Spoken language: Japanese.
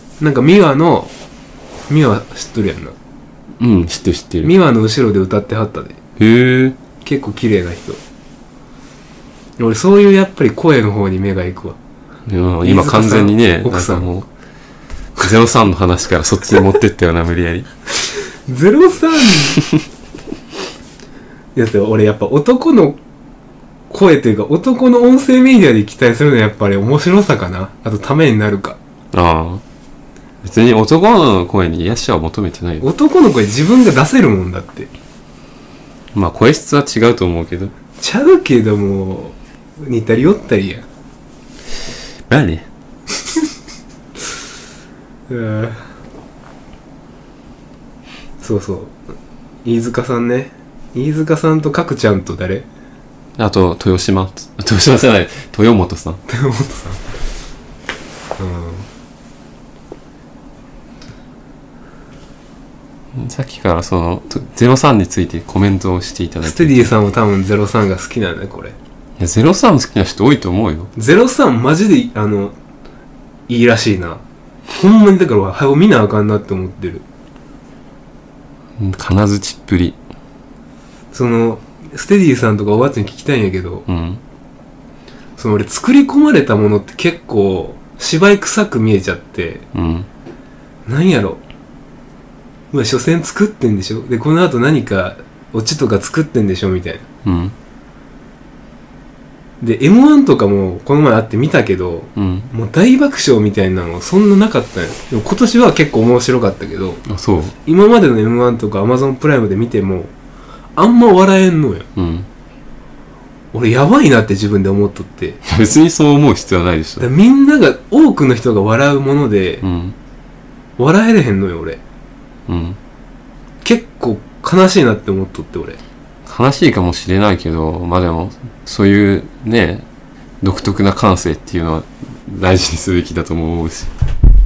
なんか美和の美和知っとるやんなうん、知ってる知ってる。美和の後ろで歌ってはったでへえ。結構綺麗な人俺そういうやっぱり声の方に目が行くわうん今完全にね、飯塚さんなんかもう、03の話からそっちに持ってったよな、無理やり。 03いやでも俺やっぱ男の声というか男の音声メディアで期待するのはやっぱり面白さかなあとためになるかああ。別に男の声に癒しは求めてないよ。男の声自分が出せるもんだってまあ、声質は違うと思うけど。ちゃうけども似たり寄ったりやまあね。うんそうそう飯塚さんね飯塚さんと角ちゃんと誰あと、豊島。豊島じゃない、豊本さん。思ってたうんさっきからその、と03についてコメントをしていただいスて。テいディさんも多分03が好きなんだこれや、03好きな人多いと思うよ。 03マジであのいいらしいなほんまにだから早う見なあかんなって思ってるうん金槌っぷり。そのステディさんとかおばあちゃんに聞きたいんやけどうん。その俺作り込まれたものって結構芝居臭く見えちゃってうん。なんやろまあ所詮作ってんでしょでこの後何かオチとか作ってんでしょみたいなうん。で m 1とかもこの前あって見たけどうん。もう大爆笑みたいなのそんななかったんよでも今年は結構面白かったけどあ、そう。今までの m 1とか Amazon プライムで見てもあんま笑えんのようん。俺やばいなって自分で思っとってだ別にそう思う必要はないでしからょ。みんなが多くの人が笑うものでうん。笑えれへんのよ俺うん。結構悲しいなって思っとって俺悲しいかもしれないけど、まあでも、そういうね、独特な感性っていうのは大事にすべきだとも思うし。